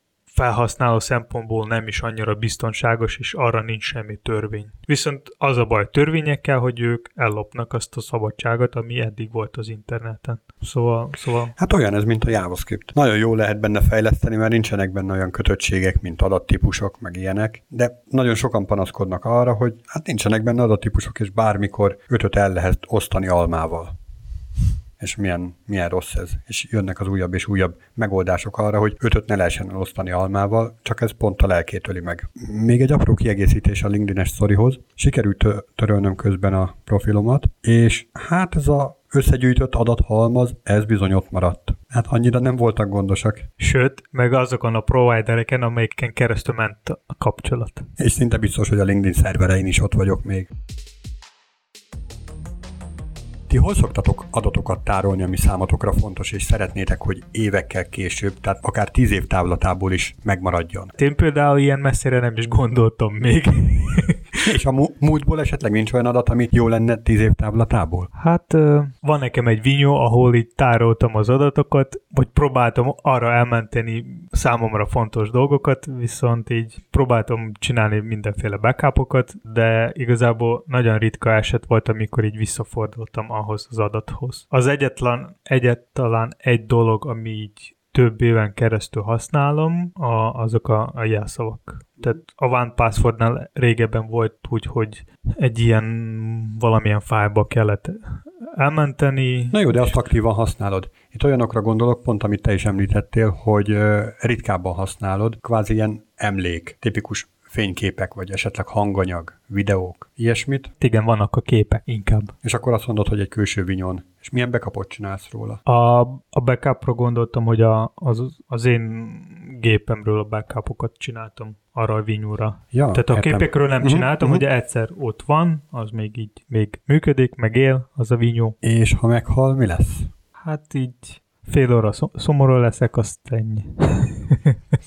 felhasználó szempontból nem is annyira biztonságos, és arra nincs semmi törvény. Viszont az a baj törvényekkel, hogy ők ellopnak azt a szabadságot, ami eddig volt az interneten. Szóval, szóval... Hát olyan ez, mint a JavaScript. Nagyon jó lehet benne fejleszteni, mert nincsenek benne olyan kötöttségek, mint adattípusok, meg ilyenek, de nagyon sokan panaszkodnak arra, hogy hát nincsenek benne adattípusok, és bármikor ötöt el lehet osztani almával és milyen, milyen rossz ez. És jönnek az újabb és újabb megoldások arra, hogy ötöt ne lehessen elosztani almával, csak ez pont a lelkét öli meg. Még egy apró kiegészítés a LinkedIn-es sztorihoz. Sikerült törölnöm közben a profilomat, és hát ez a összegyűjtött adathalmaz, ez bizony ott maradt. Hát annyira nem voltak gondosak. Sőt, meg azokon a providereken, amelyeken keresztül ment a kapcsolat. És szinte biztos, hogy a LinkedIn szerverein is ott vagyok még. Ti hol szoktatok adatokat tárolni, ami számotokra fontos, és szeretnétek, hogy évekkel később, tehát akár tíz év távlatából is megmaradjon? Én például ilyen messzire nem is gondoltam még. És a múltból esetleg nincs olyan adat, amit jó lenne tíz év távlatából? Hát van nekem egy vinyó, ahol itt tároltam az adatokat, vagy próbáltam arra elmenteni számomra fontos dolgokat, viszont így próbáltam csinálni mindenféle backupokat, de igazából nagyon ritka eset volt, amikor így visszafordultam ahhoz az adathoz. Az egyetlen, egyetlen egy dolog, ami így több éven keresztül használom, a, azok a, a jelszavak. Tehát a One Passwordnál régebben volt úgy, hogy egy ilyen valamilyen fájba kellett elmenteni. Na jó, de azt aktívan használod. Itt olyanokra gondolok, pont amit te is említettél, hogy ritkábban használod, kvázi ilyen emlék, tipikus fényképek, vagy esetleg hanganyag, videók, ilyesmit. Igen, vannak a képek inkább. És akkor azt mondod, hogy egy külső vinyon. És milyen backupot csinálsz róla? A, a backupra gondoltam, hogy a, az, az én gépemről a backupokat csináltam arra a vinyúra. Ja, Tehát a értem. képekről nem uh-huh, csináltam, uh-huh. hogy egyszer ott van, az még így még működik, meg él, az a vinyú. És ha meghal, mi lesz? Hát így fél óra szomorú leszek, azt ennyi.